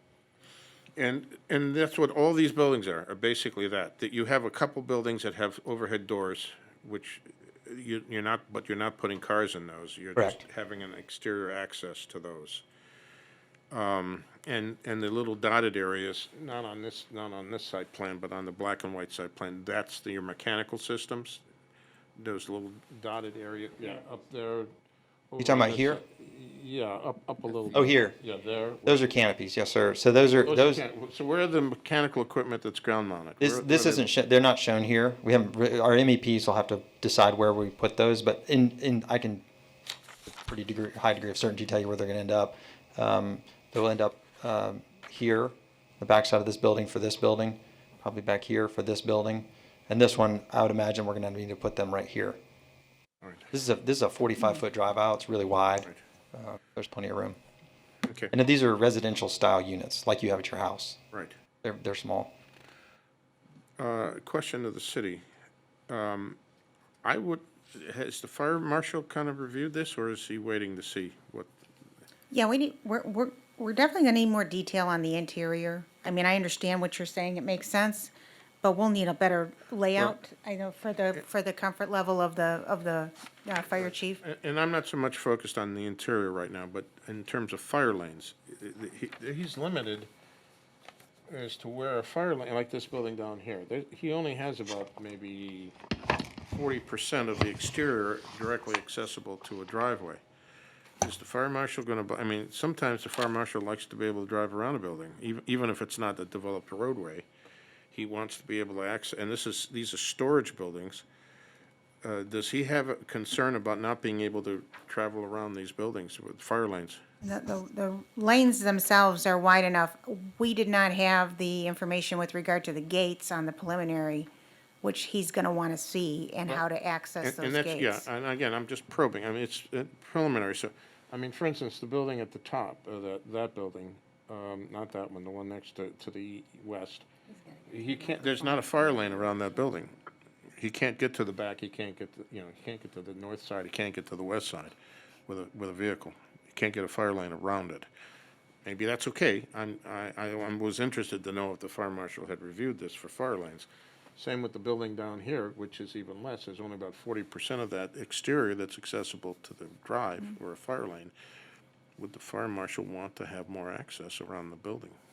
And, and that's what all these buildings are, are basically that, that you have a couple buildings that have overhead doors, which you, you're not, but you're not putting cars in those. You're just Correct. having an exterior access to those. Um, and, and the little dotted areas, not on this, not on this side plan, but on the black and white side plan, that's the, your mechanical systems. Those little dotted area, yeah, up there. You talking about here? Yeah, up, up a little. Oh, bit. here. Yeah, there. those are canopies, yes, sir. So those are Those those. mechan- So where are the mechanical equipment that's ground mounted? This Where- this where are they- isn't sho- they're not shown here. We haven't re- our MEPs will have to decide where we put those, but in in I can with pretty degree high degree of certainty tell you where they're going to end up. Um, they'll end up um, here, the backside of this building for this building, probably back here for this building, and this one I would imagine we're going to need to put them right here. All right. This is a this is a 45 foot drive out. It's really wide. Uh, there's plenty of room, Okay, and these are residential style units like you have at your house. right. They're they're small. Uh, Question of the city. Um, I would, has the fire marshal kind of reviewed this, or is he waiting to see what? Yeah, we need, we're, we're, we're definitely gonna need more detail on the interior. I mean, I understand what you're saying, it makes sense, but we'll need a better layout, I know, for the, for the comfort level of the, of the, uh, fire chief. a- And I'm not so much focused on the interior right now, but in terms of fire lanes, i- i- he- he's limited as to where a fire lane, like this building down here, there- he only has about maybe 40% of the exterior directly accessible to a driveway. Is the fire marshal going to, I mean, sometimes the fire marshal likes to be able to drive around a building, even, even if it's not a developed roadway. He wants to be able to access, and this is, these are storage buildings. Uh, Does he have a concern about not being able to travel around these buildings with fire lanes? The, the- the lanes themselves are wide enough. We did not have the information with regard to the gates on the preliminary, which he's gonna wanna see and how to And- access those And that's, yeah, gates. and again, I'm just probing, I mean, it's uh, preliminary, so, I mean, for instance, the building at the top, uh, that, that building, um, not that one, the one next to, to the west, he can't, there's not a fire lane around that building. He can't get to the back, he can't get, to you know, he can't get to the north side, he can't get to the west side with a, with a vehicle. He can't get a fire lane around it. Maybe that's okay. I'm, I, I I was interested to know if the fire marshal had reviewed this for fire lanes. Same with the building down here, which is even less. There's only about forty percent of that exterior that's accessible to the drive or a fire lane. Would the fire marshal want to have more access around the building?